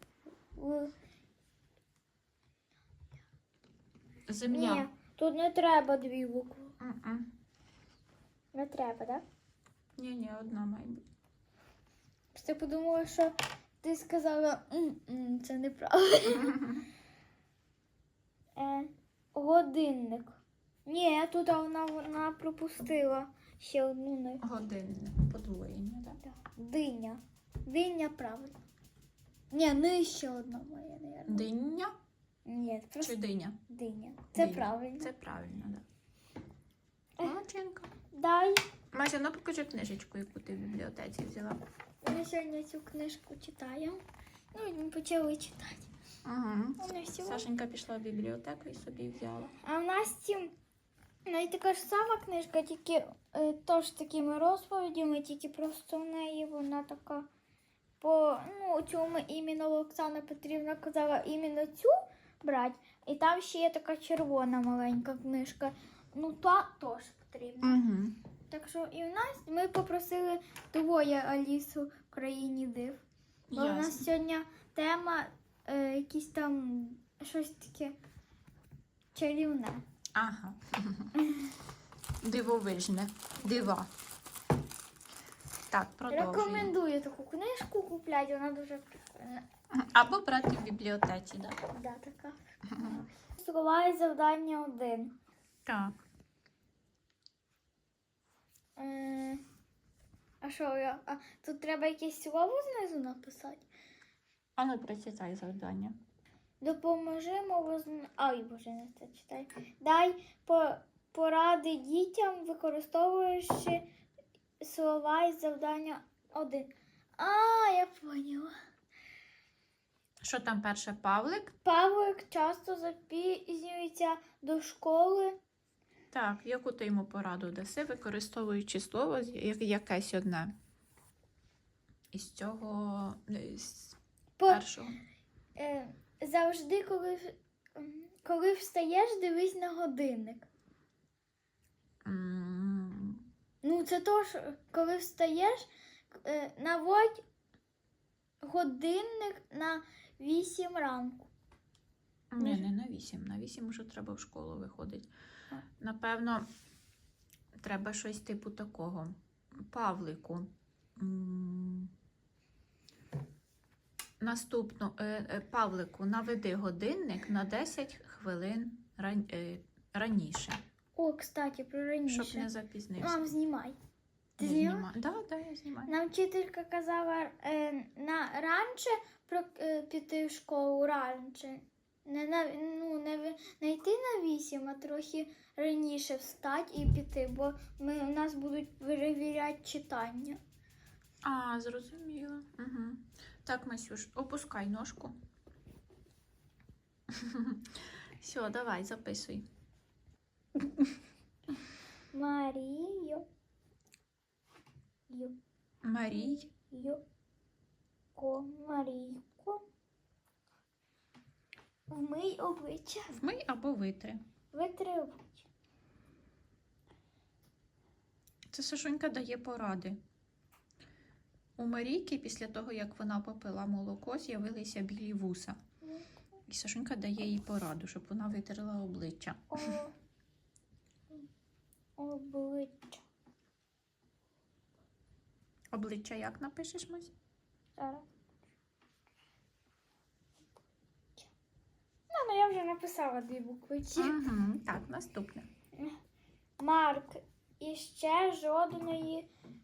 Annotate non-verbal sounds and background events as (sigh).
Земля. Ні, тут не треба дві букви. М-м. Не треба, так? Ні, ні, одна має бути. Просто подумала, що ти сказала, «М-м, це неправильно. (laughs) Е, годинник. Ні, тут вона, вона пропустила ще одну не. Годинник, подвоєння, так? Да. Диня. Диня правильно. Ні, ну ще одна моя, наверное. Диня Ні, чи просто диня? диня. Це Диня. правильно. Це правильно, так. Молодчинка. Дай. Мася, ну покажи книжечку, яку ти в бібліотеці взяла. Ми сьогодні цю книжку читаємо. Ну, ми почали читати. Угу. У нас всього- Сашенька пішла в бібліотеку і собі взяла. А в нас ці, ну і така ж сама книжка, тільки е, теж з такими розповідями, тільки просто в неї вона така. По ну, цьому іменно Оксана Петрівна казала іменно цю брати. І там ще є така червона маленька книжка. Ну, та теж потрібна. Угу. Так що і в нас ми попросили двоє Алісу в країні див. Бо у нас сьогодні тема е, якісь там щось таке чарівне. Ага. (laughs) Дивовижне. Дива. Так, продовжуємо. Рекомендую таку книжку купляти, вона дуже прикольна. Або брати в бібліотеці, так? Да, така. Слова завдання один. Так. Е, а що я? А, тут треба якесь слово знизу написати. А ну прочитай завдання. Допоможемо воз... Ай, боже, не це читай. Дай по... поради дітям, використовуючи слова із завдання один. А, я поняла. Що там перше Павлик? Павлик часто запізнюється до школи. Так, яку ти йому пораду даси, використовуючи слово якесь одне. Із цього з По... першого. Е, завжди, коли, коли встаєш, дивись на годинник. М, Ну, це то, що коли встаєш, е, наводь годинник на 8 ранку. Ні, не на 8. На 8 вже треба в школу виходить. А. Напевно, треба щось типу такого. Павлику. М, Наступну е, е, Павлику, наведи годинник на 10 хвилин раніше, О, кстати, про раніше. щоб не запізнився. Мам, знімай. Ти зняла? Да, да, я знімаю. Нам вчителька казала е, на раніше про, е, піти в школу раніше. Не, на, ну, не, не йти на 8, а трохи раніше встати і піти, бо ми, у нас будуть перевіряти читання. А, зрозуміло. Угу. Так, Масюш, опускай ножку. (laughs) Все, давай, записуй. Марію. Марій. Юко, Марійко. Вмий обличчя. Вмий або витри. Витри обличчя. Це Сашунька дає поради. У Марійки після того, як вона попила молоко, з'явилися білі вуса. І Сашунька дає їй пораду, щоб вона витерла обличчя. О, обличчя. Обличчя як напишеш, Мась? Зараз. Ну, ну я вже написала дві букви. Угу. Так, наступне. Марк. І ще жодної